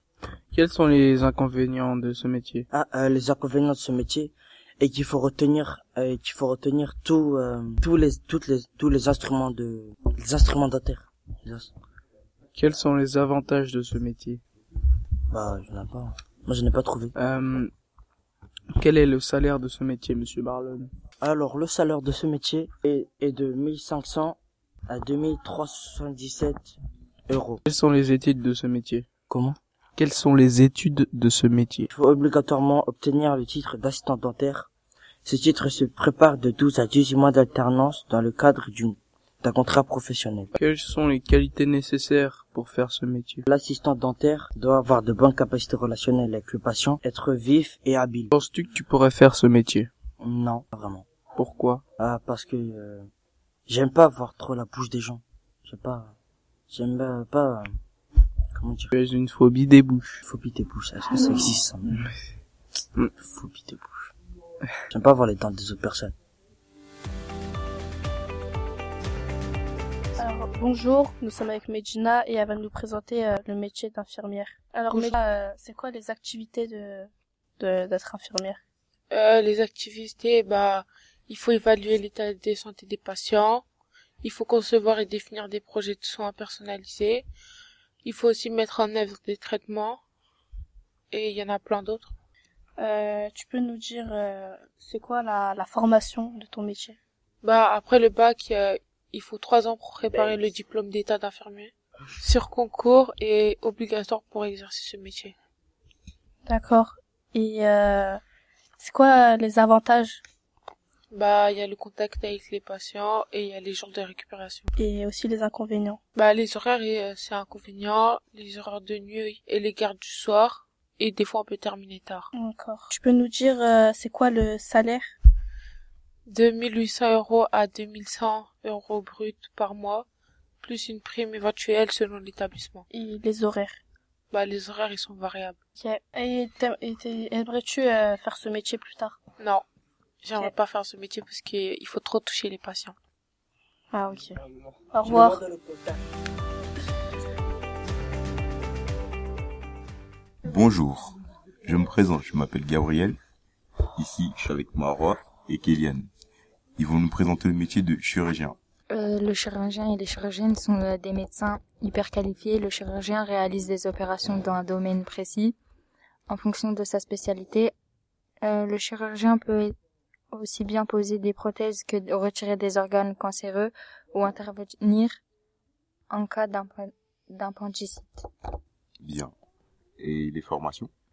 Quels sont les inconvénients de ce métier Ah, euh, les inconvénients de ce métier et qu'il faut retenir euh, qu'il faut retenir tout euh, tous les toutes les tous les instruments de les instruments dentaires. Les ins- Quels sont les avantages de ce métier Bah, je n'ai pas. Moi, je n'ai pas trouvé. Euh, Quel est le salaire de ce métier, monsieur Marlon Alors, le salaire de ce métier est, est de 1500 à 2377 euros. Quelles sont les études de ce métier Comment Quelles sont les études de ce métier Il faut obligatoirement obtenir le titre d'assistant dentaire. Ce titre se prépare de 12 à 18 mois d'alternance dans le cadre d'une- d'un contrat professionnel. Quelles sont les qualités nécessaires pour faire ce métier L'assistant dentaire doit avoir de bonnes capacités relationnelles avec le patient, être vif et habile. Penses-tu que tu pourrais faire ce métier Non, pas vraiment. Pourquoi Ah, parce que euh, j'aime pas voir trop la bouche des gens. J'aime pas... J'aime euh, pas... euh, comment dire Tu as une phobie des bouches. Phobie des bouches, est-ce que ça existe ça Mm. Phobie des bouches. J'aime pas voir les dents des autres personnes. Alors, bonjour, nous sommes avec Medjina et elle va nous présenter euh, le métier d'infirmière. Alors, Bonjour. Medjina, euh, c'est quoi les activités de de- d'être infirmière Euh, les activités, bah, il faut évaluer l'état de santé des patients. Il faut concevoir et définir des projets de soins personnalisés. Il faut aussi mettre en œuvre des traitements. Et il y en a plein d'autres. euh, Tu peux nous dire euh, c'est quoi la, la formation de ton métier Bah, après le bac, euh, il faut trois ans pour préparer le diplôme d'état d'infirmier. Sur concours et obligatoire pour exercer ce métier. D'accord. Et euh, c'est quoi les avantages Bah, il y a le contact avec les patients et il y a les jours de récupération. et aussi les inconvénients Bah, les horaires, euh, c'est inconvénient. Les horaires de nuit et les gardes du soir. Et des fois, on peut terminer tard. Encore. Tu peux nous dire euh, c'est quoi le salaire 2800 euros à 2100 euros brut par mois. Plus une prime éventuelle selon l'établissement. et les horaires Bah, les horaires, ils sont variables. Ok. Et t'aimes- et t'es- aimerais-tu euh, faire ce métier plus tard Non. J'aimerais Ok. pas faire ce métier parce qu'il faut trop toucher les patients. Ah ok. Au revoir. Bonjour, je me présente, je m'appelle Gabriel. Ici, je suis avec Marwa et Kéliane. Ils vont nous présenter le métier de chirurgien. Euh, le chirurgien et les chirurgiennes sont euh, des médecins hyper qualifiés. Le chirurgien réalise des opérations dans un domaine précis en fonction de sa spécialité. Euh, le chirurgien peut aussi bien poser des prothèses que de- retirer des organes cancéreux ou intervenir en cas d'appen- d'appendicite. Bien. Et les formations